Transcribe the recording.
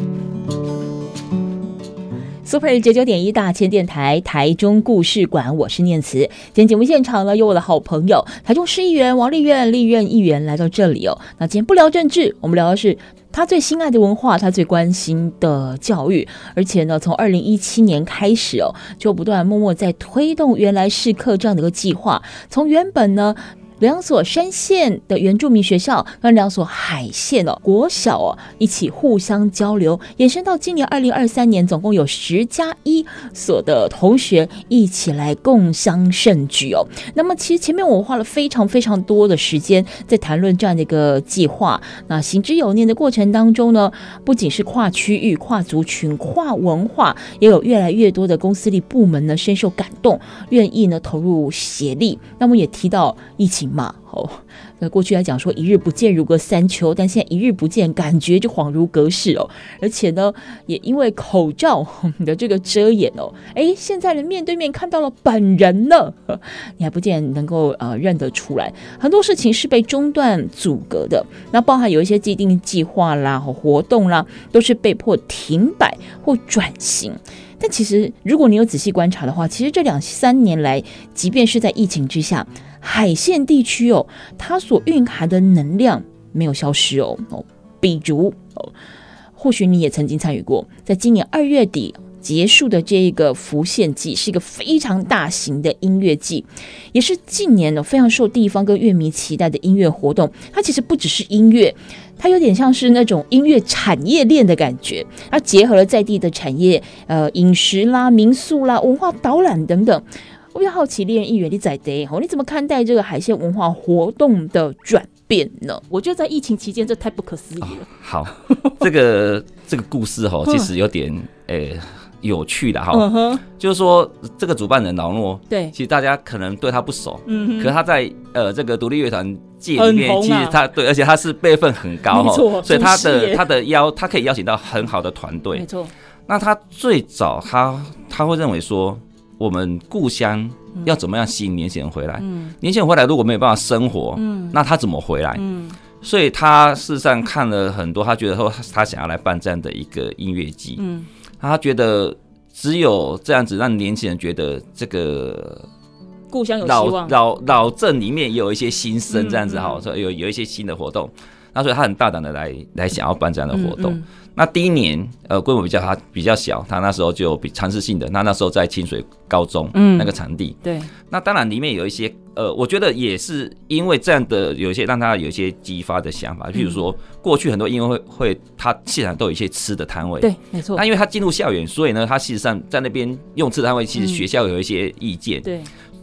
九九点一大千电台台中故事馆，我是念慈。今天节目现场呢，有我的好朋友台中市议员王利任利任议员来到这里哦。那今天不聊政治，我们聊的是他最心爱的文化，他最关心的教育。而且呢，从二零一七年开始哦，就不断默默在推动原来是课这样的一个计划。从原本呢。两所山线的原住民学校跟两所海线哦国小哦一起互相交流，延伸到今年二零二三年，总共有十加一所的同学一起来共襄盛举哦。那么其实前面我花了非常非常多的时间在谈论这样的一个计划。那行之有念的过程当中呢，不仅是跨区域、跨族群、跨文化，也有越来越多的公司里部门呢深受感动，愿意呢投入协力。那么也提到疫情。嘛，好，那过去来讲说一日不见如隔三秋，但现在一日不见，感觉就恍如隔世哦。而且呢，也因为口罩的这个遮掩哦，哎，现在人面对面看到了本人呢，你还不见能够呃认得出来。很多事情是被中断阻隔的，那包含有一些既定计划啦、活动啦，都是被迫停摆或转型。但其实，如果你有仔细观察的话，其实这两三年来，即便是在疫情之下，海线地区哦，它所蕴含的能量没有消失哦哦。比如哦，或许你也曾经参与过，在今年二月底结束的这一个浮现季，是一个非常大型的音乐季，也是近年呢非常受地方跟乐迷期待的音乐活动。它其实不只是音乐。它有点像是那种音乐产业链的感觉，它结合了在地的产业，呃，饮食啦、民宿啦、文化导览等等。我比较好奇，利任议员你在地吼，你怎么看待这个海鲜文化活动的转变呢？我觉得在疫情期间，这太不可思议了。哦、好，这个这个故事哈，其实有点诶。欸有趣的哈，就是说这个主办人劳诺，对，其实大家可能对他不熟，嗯哼，可是他在呃这个独立乐团界里面，啊、其实他对，而且他是辈分很高哈，错所以他的他的邀，他可以邀请到很好的团队，没错。那他最早他他会认为说，我们故乡要怎么样吸引年轻人回来？嗯，年轻人回来如果没有办法生活，嗯，那他怎么回来？嗯，所以他事实上看了很多，他觉得说他想要来办这样的一个音乐季，嗯。他觉得只有这样子让年轻人觉得这个故乡有希望，老老老镇里面也有一些新生，这样子哈，说有有一些新的活动。那所以他很大胆的来来想要办这样的活动。嗯嗯那第一年，呃，规模比较他比较小，他那时候就比尝试性的。那那时候在清水高中，嗯，那个场地，对。那当然里面有一些，呃，我觉得也是因为这样的有一些让他有一些激发的想法，譬如说过去很多音乐会会，他现场都有一些吃的摊位，对，没错。那因为他进入校园，所以呢，他事实上在那边用吃的摊位，其实学校有一些意见，对。